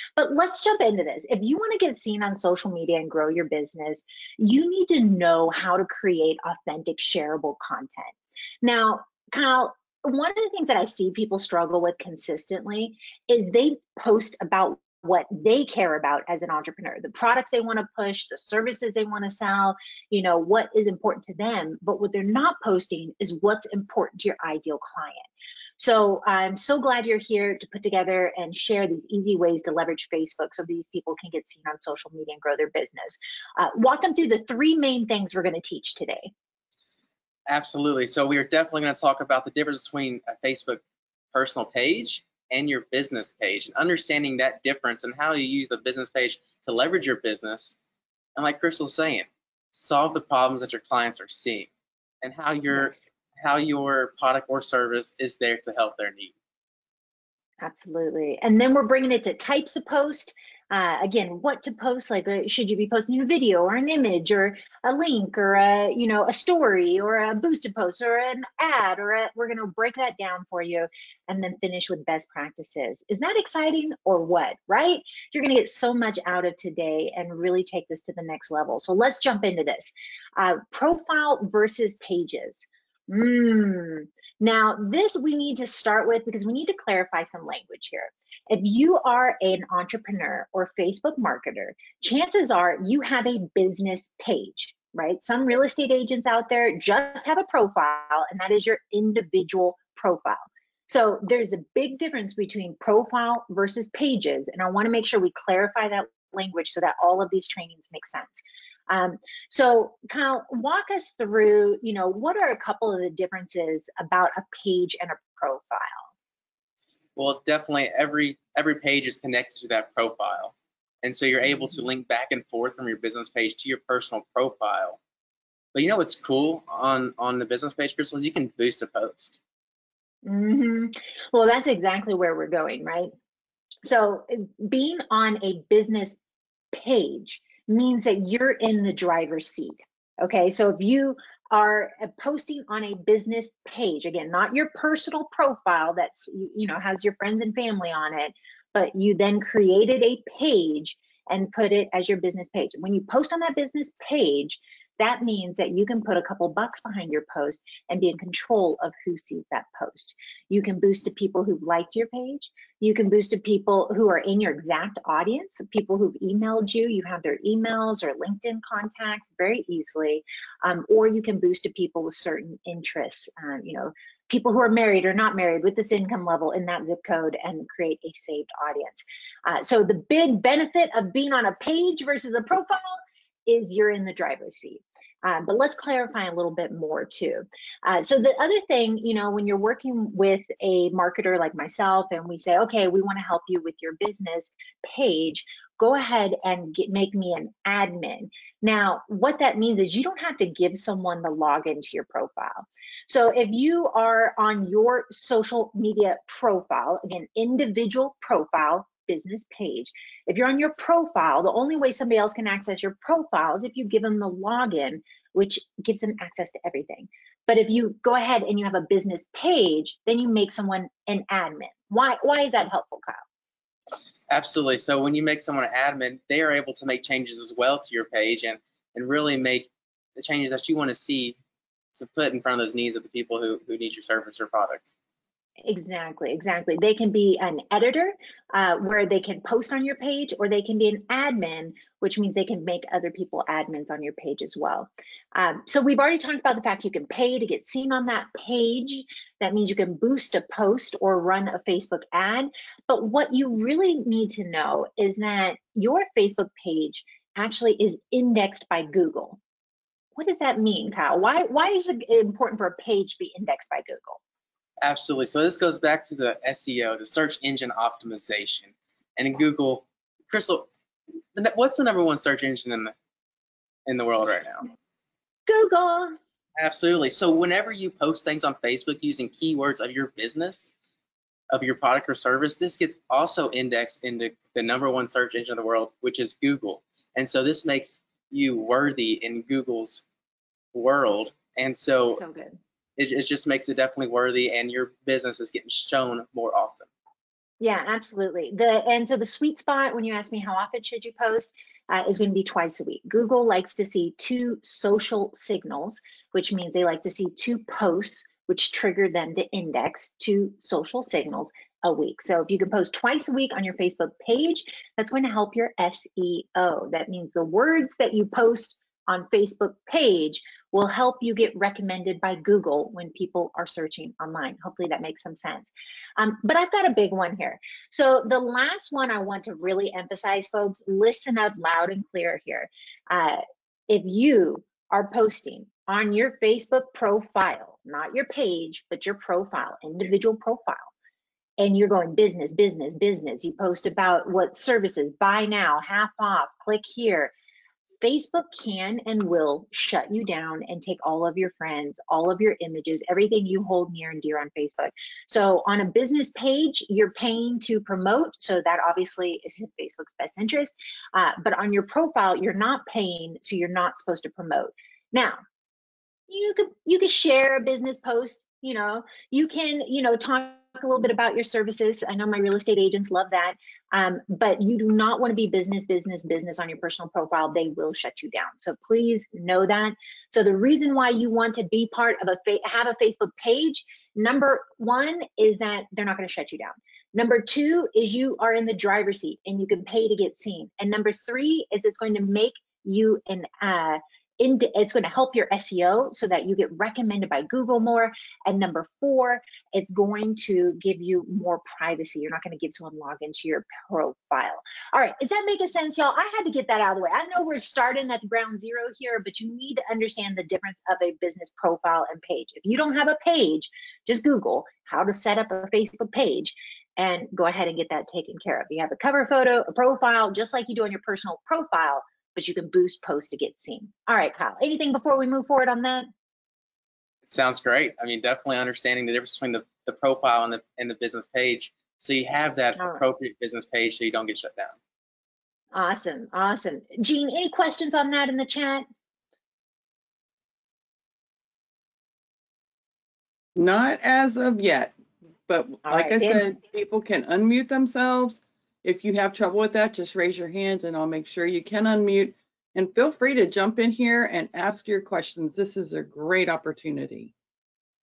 But let's jump into this. If you want to get seen on social media and grow your business, you need to know how to create authentic, shareable content. Now, Kyle, one of the things that I see people struggle with consistently is they post about what they care about as an entrepreneur the products they want to push the services they want to sell you know what is important to them. But what they're not posting is what's important to your ideal client. So i'm so glad you're here to put together and share these easy ways to leverage facebook so these people can get seen on social media and grow their business. Uh, walk them through the three main things we're going to teach today. Absolutely. So we are definitely going to talk about the difference between a facebook personal page and your business page and understanding that difference and how you use the business page to leverage your business. And like Crystal's saying, solve the problems that your clients are seeing and how your how your product or service is there to help their need. Absolutely. And then we're bringing it to types of post uh, again, what to post, like uh, should you be posting a video or an image or a link or a, you know, a story or a boosted post or an ad or a, we're going to break that down for you and then finish with best practices. Is that exciting or what, right? You're going to get so much out of today and really take this to the next level. So let's jump into this. Uh, profile versus pages. Mm. Now, this we need to start with because we need to clarify some language here. If you are an entrepreneur or Facebook marketer, chances are you have a business page, right? Some real estate agents out there just have a profile, and that is your individual profile. So there's a big difference between profile versus pages, and I want to make sure we clarify that language so that all of these trainings make sense. Um, so Kyle, walk us through, you know, what are a couple of the differences about a page and a profile? Well, definitely every every page is connected to that profile. And so you're able to mm-hmm. link back and forth from your business page to your personal profile. But you know what's cool on on the business page, Crystal, is you can boost a post. Mm-hmm. Well, that's exactly where we're going, right? So being on a business page means that you're in the driver's seat. Okay, so if you are uh, posting on a business page, again, not your personal profile that's, you know, has your friends and family on it, but you then created a page and put it as your business page. When you post on that business page, that means that you can put a couple bucks behind your post and be in control of who sees that post. You can boost to people who've liked your page. You can boost to people who are in your exact audience, people who've emailed you. You have their emails or LinkedIn contacts very easily. Um, or you can boost to people with certain interests, um, you know, people who are married or not married with this income level in that zip code and create a saved audience. Uh, so the big benefit of being on a page versus a profile is you're in the driver's seat. Um, but let's clarify a little bit more too. Uh, so the other thing, you know, when you're working with a marketer like myself and we say, okay, we want to help you with your business page, go ahead and get, make me an admin. Now, what that means is you don't have to give someone the login to your profile. So if you are on your social media profile, again, individual profile, business page, if you're on your profile, the only way somebody else can access your profile is if you give them the login, which gives them access to everything. But if you go ahead and you have a business page, then you make someone an admin. Why, why is that helpful, Kyle? Absolutely. So when you make someone an admin, they are able to make changes as well to your page and, and really make the changes that you want to see to put in front of those needs of the people who, who need your service or product. Exactly, exactly. They can be an editor uh, where they can post on your page, or they can be an admin, which means they can make other people admins on your page as well. Um, so we've already talked about the fact you can pay to get seen on that page. That means you can boost a post or run a Facebook ad. But what you really need to know is that your Facebook page actually is indexed by Google. What does that mean, Kyle? Why, why is it important for a page to be indexed by Google? Absolutely. So this goes back to the SEO, the search engine optimization. And in Google, Crystal, what's the number one search engine in the in the world right now? Google. Absolutely. So whenever you post things on Facebook using keywords of your business, of your product or service, this gets also indexed into the number one search engine in the world, which is Google. And so this makes you worthy in Google's world. And so, so good it, it just makes it definitely worthy and your business is getting shown more often. Yeah, absolutely. The and so the sweet spot when you ask me how often should you post uh, is going to be twice a week. Google likes to see two social signals, which means they like to see two posts which trigger them to index two social signals a week. So if you can post twice a week on your Facebook page, that's going to help your SEO. That means the words that you post on Facebook page will help you get recommended by Google when people are searching online. Hopefully that makes some sense. Um, but I've got a big one here. So the last one I want to really emphasize, folks, listen up loud and clear here. Uh, if you are posting on your Facebook profile, not your page, but your profile, individual profile, and you're going business, business, business, you post about what services, buy now, half off, click here, Facebook can and will shut you down and take all of your friends, all of your images, everything you hold near and dear on Facebook. So on a business page, you're paying to promote. So that obviously is in Facebook's best interest. Uh, but on your profile, you're not paying, so you're not supposed to promote. Now, you could you could share a business post you know you can you know talk a little bit about your services. I know my real estate agents love that. Um, but you do not want to be business, business, business on your personal profile. They will shut you down. So please know that. So the reason why you want to be part of a have a Facebook page, number one is that they're not going to shut you down. Number two is you are in the driver's seat and you can pay to get seen. And number three is it's going to make you an uh, in, it's going to help your SEO so that you get recommended by Google more. And number four, it's going to give you more privacy. You're not going to give someone login to your profile. All right, is that making sense, y'all? I had to get that out of the way. I know we're starting at the ground zero here, but you need to understand the difference of a business profile and page. If you don't have a page, just Google how to set up a Facebook page and go ahead and get that taken care of. You have a cover photo, a profile, just like you do on your personal profile but you can boost posts to get seen. All right, Kyle, anything before we move forward on that? It sounds great. I mean, definitely understanding the difference between the, the profile and the, and the business page. So you have that All appropriate business page so you don't get shut down. Awesome, awesome. Jean, any questions on that in the chat? Not as of yet, but All like right, I said, people can unmute themselves if you have trouble with that, just raise your hand and I'll make sure you can unmute. And feel free to jump in here and ask your questions. This is a great opportunity.